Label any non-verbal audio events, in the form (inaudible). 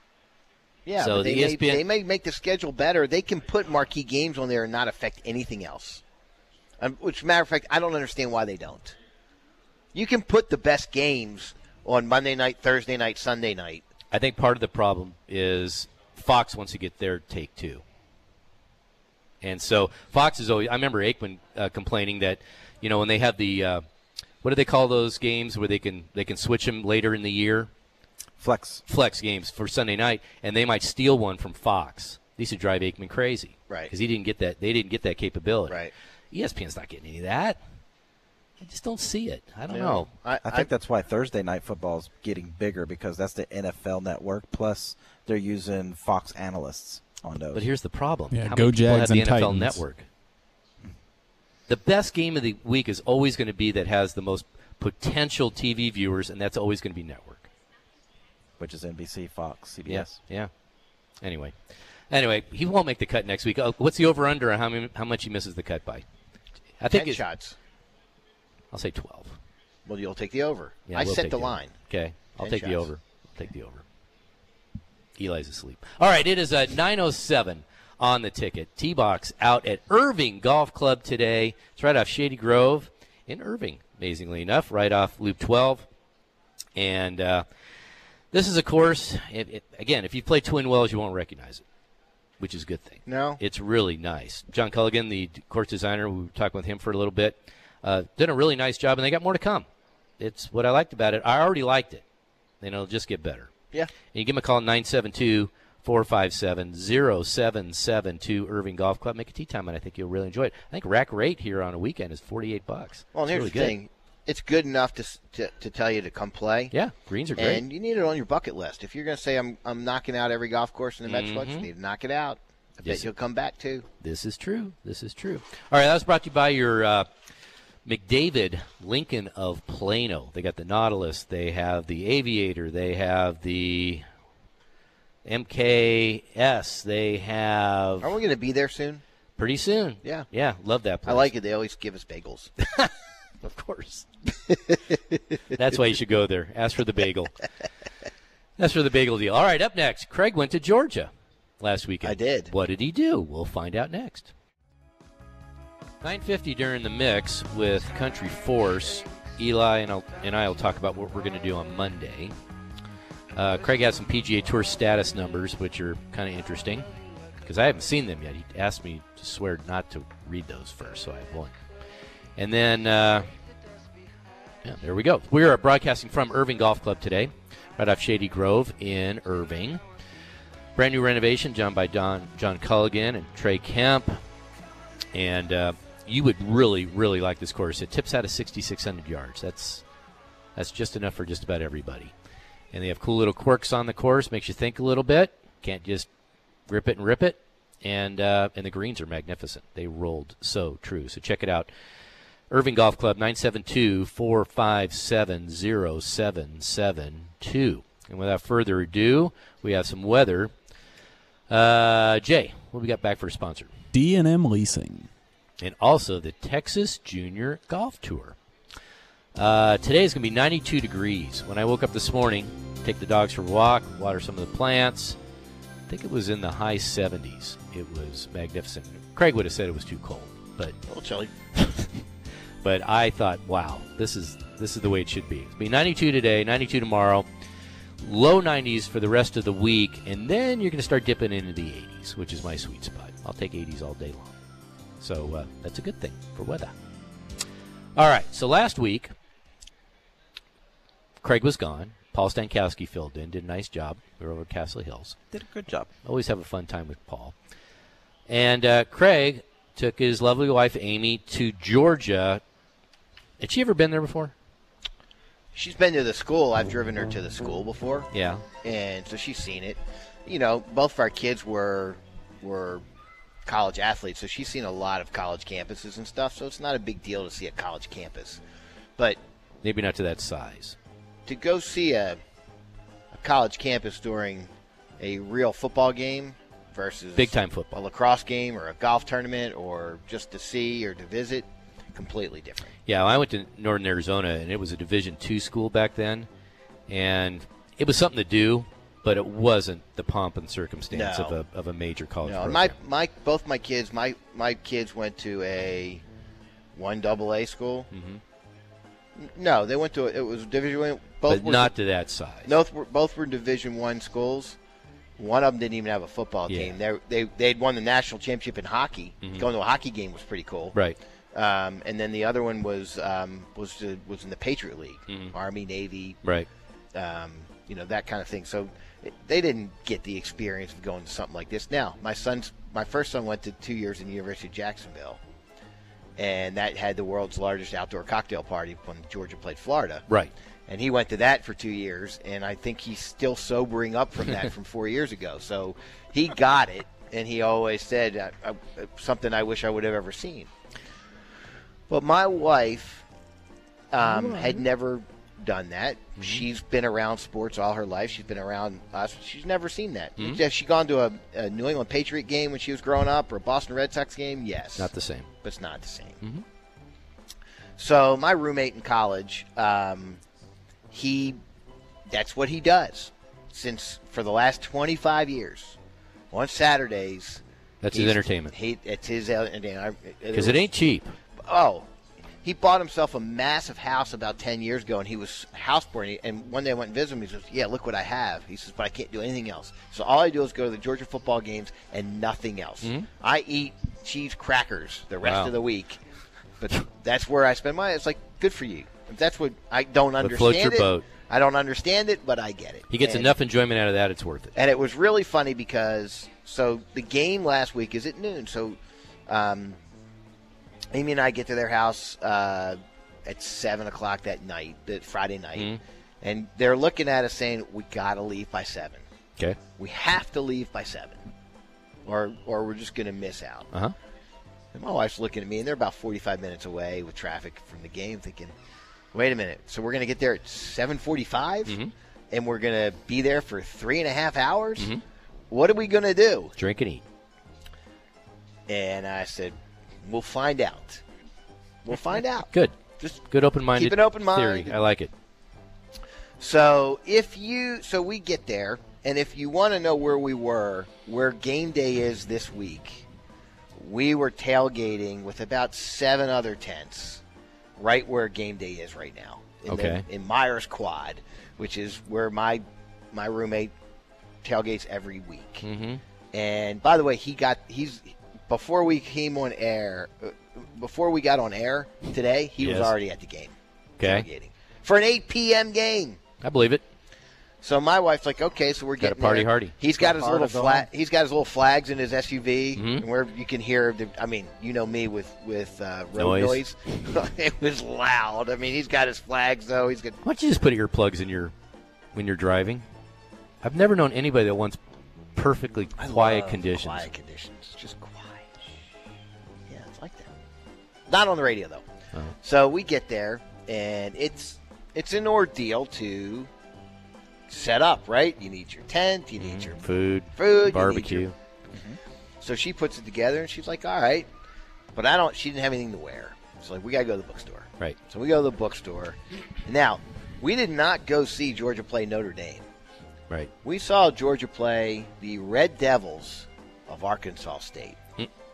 Yeah, So but they, the E may, ESPN they may make the schedule better. They can put marquee games on there and not affect anything else. Um, which, matter of fact, I don't understand why they don't. You can put the best games on Monday night, Thursday night, Sunday night. I think part of the problem is Fox wants to get their take too. And so Fox is always. I remember Aikman uh, complaining that, you know, when they have the, uh, what do they call those games where they can they can switch them later in the year, flex flex games for Sunday night, and they might steal one from Fox. These would drive Aikman crazy, right? Because he didn't get that. They didn't get that capability. E Right. ESPN's not getting any of that. I just don't see it. I don't know. I, think that's why Thursday night football is getting bigger because that's the NFL network. Plus, they're using Fox analysts on those. But here's the problem. Yeah, How go many people Jags have the and NFL Titans. Network? The best game of the week is always going to be that has the most potential TV viewers, and that's always going to be network. Which is NBC, Fox, CBS. Yeah. Anyway, anyway, he won't make the cut next week. Oh, what's the over under on how many, how much he misses the cut by? I think 10 it- shots. I'll say twelve. Well, you'll take the over. Yeah, I we'll set take the over. line. Okay, I'll 10 take the shots. over. I'll take the over. Eli's asleep. All right, it is uh, a 907 on the ticket. T box out at Irving Golf Club today. It's right off Shady Grove in Irving. Amazingly enough, right off Loop 12. And uh, this is a course. It, it- again, if you play Twin Wells, you won't recognize it, which is a good thing. No. It's really nice. John Culligan, the d- course designer, we were talking with him for a little bit, uh, did a really nice job, and they got more to come. It's what I liked about it. I already liked it, and it'll just get better. Yeah. And you give them a call, 972 457 0772 Irving Golf Club. Make a tea time, and I think you'll really enjoy it. I think rack rate here on a weekend is 48 bucks. Well, It's and here's really the good. thing. It's good enough to, s- to to tell you to come play. Yeah, greens are great. And you need it on your bucket list. If you're going to say I'm I'm knocking out every golf course in the Metroplex, you Mhm. need to knock it out. I Yes. bet you'll come back too. This is true. This is true. All right, that was brought to you by your uh, McDavid Lincoln of Plano. They got the Nautilus. They have the Aviator. They have the MKS. They have. Are we going to be there soon? Pretty soon. Yeah. Yeah. Love that place. I like it. They always give us (laughs) bagels. of course. That's why you should go there. Ask for the bagel. That's for the bagel deal. All right, up next, Craig went to Georgia last weekend. I did. What did he do? We'll find out next. 950 during the mix with Country Force. Eli and, I'll, and I will talk about what we're going to do on Monday. Uh, Craig has some PGA Tour status numbers, which are kind of interesting because I haven't seen them yet. He asked me to swear not to read those first, so I have one. And then uh, yeah, there we go. We are broadcasting from Irving Golf Club today, right off Shady Grove in Irving. Brand new renovation done by Don, John Culligan and Trey Kemp. And uh, you would really, really like this course. It tips out of 6,600 yards. That's that's just enough for just about everybody. And they have cool little quirks on the course, makes you think a little bit. Can't just rip it and rip it. And uh, and the greens are magnificent. They rolled so true. So check it out. Irving Golf Club, 972 457 0772. And without further ado, we have some weather. Uh, Jay, what we got back for a sponsor? D and M Leasing. and also the Texas Junior Golf Tour. Uh, today is going to be 92 degrees. When I woke up this morning, take the dogs for a walk, water some of the plants. I think it was in the high 70s. It was magnificent. Craig would have said it was too cold, but a little chilly. but I thought, wow, this is this is the way it should be. It's gonna be 92 today, 92 tomorrow, low 90s for the rest of the week, and then you're going to start dipping into the 80s, which is my sweet spot. I'll take 80s all day long. So uh, that's a good thing for weather. All right. So last week, Craig was gone. Paul Stankowski filled in, did a nice job. We were over at Castle Hills. Did a good job. Always have a fun time with Paul. And uh, Craig took his lovely wife Amy to Georgia. Had she ever been there before? She's been to the school. I've driven her to the school before. Yeah. And so she's seen it. You know, both of our kids were were college athletes, so she's seen a lot of college campuses and stuff. So it's not a big deal to see a college campus, but maybe not to that size. To go see a, a college campus during a real football game versus Big time football. a lacrosse game or a golf tournament or just to see or to visit, completely different. Yeah, I went to Northern Arizona, and it was a Division two school back then, and it was something to do, but it wasn't the pomp and circumstance No. of a of a major college. No, program. my my both my kids my my kids went to a one double A school. N- No, they went to it was Division one. Both Mm-hmm. but were, not to that size. Both were, both were Division one schools. One of them didn't even have a football Yeah. team. They they they'd won the national championship in hockey. Mhm. Going to a hockey game was pretty cool. Right. Um, and then the other one was um, was the, was in the Patriot League, Mhm. Army Navy, Right. um, you know that kind of thing. So it- they didn't get the experience of going to something like this. Now my son's my first son went to two years in the University of Jacksonville, and that had the world's largest outdoor cocktail party when Georgia played Florida. Right. And he went to that for two years, and I think he's still sobering up (laughs) from that from four years ago. So he got it, and he always said uh, uh, something I wish I would have ever seen. But my wife um, had never done that. Mm-hmm. She's been around sports all her life. She's been around us. She's never seen that. Mhm. Has she gone to a, a New England Patriot game when she was growing up or a Boston Red Sox game? Yes. Not the same. But it's not the same. Mhm. So my roommate in college, um, he, that's what he does since for the last 25 years. On Saturdays, That's his he's- entertainment. He, it's his entertainment. Because it ain't cheap. Oh, he bought himself a massive house about 10 years ago, and he was housebound. And one day I went and visited him. He says, Yeah, look what I have. He says, But I can't do anything else. So all I do is go to the Georgia football games and nothing else. Mhm. I eat cheese crackers the rest Wow. of the week. But that's where I spend my It's like, good for you. If that's what I don't What understand. floats your it, boat. I don't understand it, but I get it. He gets And- enough enjoyment out of that; it's worth it. and it was really funny because so the game last week is at noon. So um, Amy and I get to their house uh, at seven o'clock that night, that Friday night, and they're looking at us saying, "We got to leave by seven. Okay. We have to leave by seven, or or we're just going to miss out." Uh huh. And my wife's looking at me, and they're about 45 minutes away with traffic from the game, thinking, wait a minute. So we're going to get there at 745, and we're going to be there for three and a half hours? What are we going to do? Drink and eat. And I said, we'll find out. We'll find (laughs) out. Good. Just Good open-minded. Keep an open mind. theory. I like it. So if you, so we get there, and if you want to know where we were, where game day is this week, we were tailgating with about seven other tents, right where game day is right now. In Okay. The, in Myers Quad, which is where my my roommate tailgates every week. Mm-hmm. And by the way, he got he's before we came on air, uh, before we got on air today, he was Yes. already at the game Okay. tailgating for an 8 p.m. game. I believe it. So my wife's like, okay, so we're Gotta getting party there. hardy. He's got his Part little of the flat. He's got his little flags in his SUV, Mhm. and where you can hear. The, I mean, you know me with with uh, road Noise. noise. (laughs) it was loud. I mean, he's got his flags though. He's got. Why don't you just put earplugs in your when you're driving? I've never known anybody that wants perfectly quiet love conditions. Quiet conditions. Just quiet. Yeah, it's like that. Not on the radio though. Oh. So we get there, and it's it's an ordeal to set up. Right? You need your tent. You Mm-hmm. need your Food, Food, you need barbecue. your- So she puts it together and she's like, "All right," but I don't. She didn't have anything to wear, so like we gotta go to the bookstore. Right. So we go to the bookstore. Now, we did not go see Georgia play Notre Dame. Right. We saw Georgia play the Red Devils of Arkansas State. A